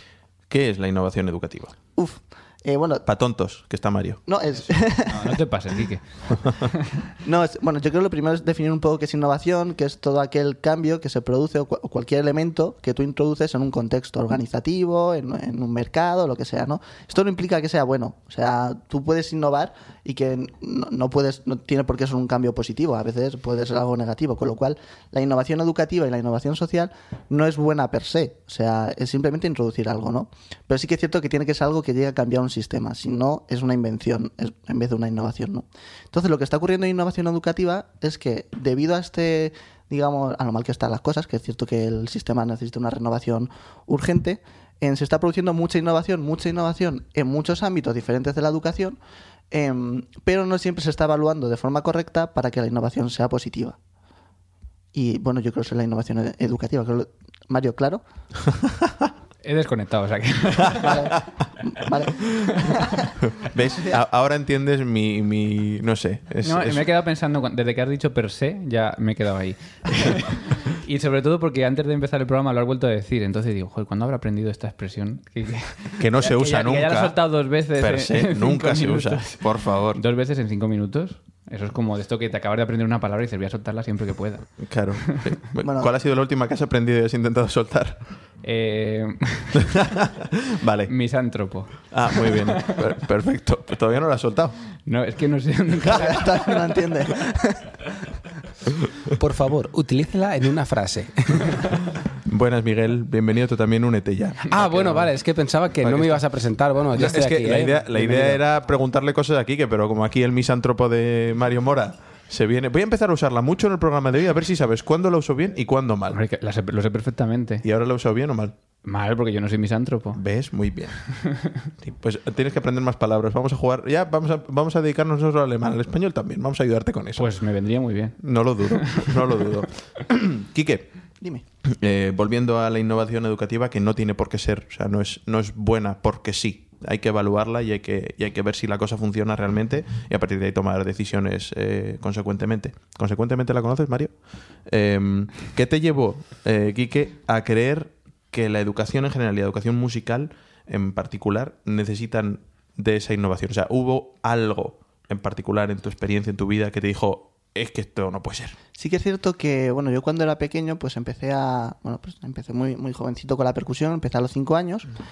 ¿Qué es la innovación educativa? Uf, eh, bueno, Para tontos, que está Mario. no es, No, no te pases, Quique. no es- bueno, yo creo que lo primero es definir un poco qué es innovación, que es todo aquel cambio que se produce o, cu- o cualquier elemento que tú introduces en un contexto organizativo, en, en un mercado, lo que sea, ¿no? Esto no implica que sea bueno, o sea, tú puedes innovar y que no, no puedes, no tiene por qué ser un cambio positivo, a veces puede ser algo negativo, con lo cual la innovación educativa y la innovación social no es buena per se, o sea, es simplemente introducir algo, ¿no? Pero sí que es cierto que tiene que ser algo que llegue a cambiar un sistema, si no es una invención es- en vez de una innovación, ¿no? Entonces lo que está ocurriendo en innovación educativa es que debido a este, digamos, a lo mal que están las cosas, que es cierto que el sistema necesita una renovación urgente, en- se está produciendo mucha innovación, mucha innovación en muchos ámbitos diferentes de la educación, em, pero no siempre se está evaluando de forma correcta para que la innovación sea positiva. e-, Y bueno, yo creo que es la innovación ed- educativa. Creo- Mario, claro. He desconectado, o sea que. Vale. vale. ¿Ves? A- ahora entiendes mi, mi- No sé. es- No, es- me he quedado pensando, cuan- desde que has dicho per se, ya me he quedado ahí. y sobre todo porque antes de empezar el programa lo has vuelto a decir. Entonces digo, joder, ¿cuándo habrá aprendido esta expresión? Que, Que no se usa ya- que nunca. ya la has soltado dos veces. Per en- se, en cinco nunca se minutos. usa. Por favor. Dos veces en cinco minutos. Eso es como de esto que te acabas de aprender una palabra y dices, voy a soltarla siempre que pueda. Claro. sí. Bueno. ¿Cuál ha sido la última que has aprendido y has intentado soltar? Eh, vale. misántropo. Ah, muy bien. Per- perfecto. Pues todavía no la has soltado. No, es que no sé dónde encaja. Todavía no entiende. Por favor, utilícela en una frase. Buenas, Miguel. Bienvenido. Tú también únete ya. Ah, bueno, vale, es que pensaba que no me ibas a presentar. Bueno, ya No, estoy es que aquí, la, ¿eh? idea, la idea Bienvenido. era preguntarle cosas aquí, que pero como aquí el misántropo de Mario Mora se viene. Voy a empezar a usarla mucho en el programa de hoy, a ver si sabes cuándo la uso bien y cuándo mal. Hombre, que la sé- lo sé perfectamente. Y ahora la uso bien o mal. Mal, porque yo no soy misántropo. ¿Ves? Muy bien. Sí, pues tienes que aprender más palabras. Vamos a jugar. Ya, vamos a, vamos a dedicarnos no solo al alemán, al español también. Vamos a ayudarte con eso. Pues me vendría muy bien. No lo dudo, no lo dudo. Quique, Dime. eh, volviendo a la innovación educativa, que no tiene por qué ser, o sea, no es, no es buena porque sí. Hay que evaluarla y hay que, y hay que ver si la cosa funciona realmente y a partir de ahí tomar decisiones eh, consecuentemente. ¿Consecuentemente la conoces, Mario? Em, ¿Qué te llevó, eh, Quique, a creer que la educación en general y la educación musical en particular necesitan de esa innovación? O sea, ¿hubo algo en particular en tu experiencia, en tu vida, que te dijo, es que esto no puede ser? Sí que es cierto que, bueno, yo cuando era pequeño, pues empecé a, bueno, pues empecé muy, muy jovencito con la percusión, empecé a los 5 años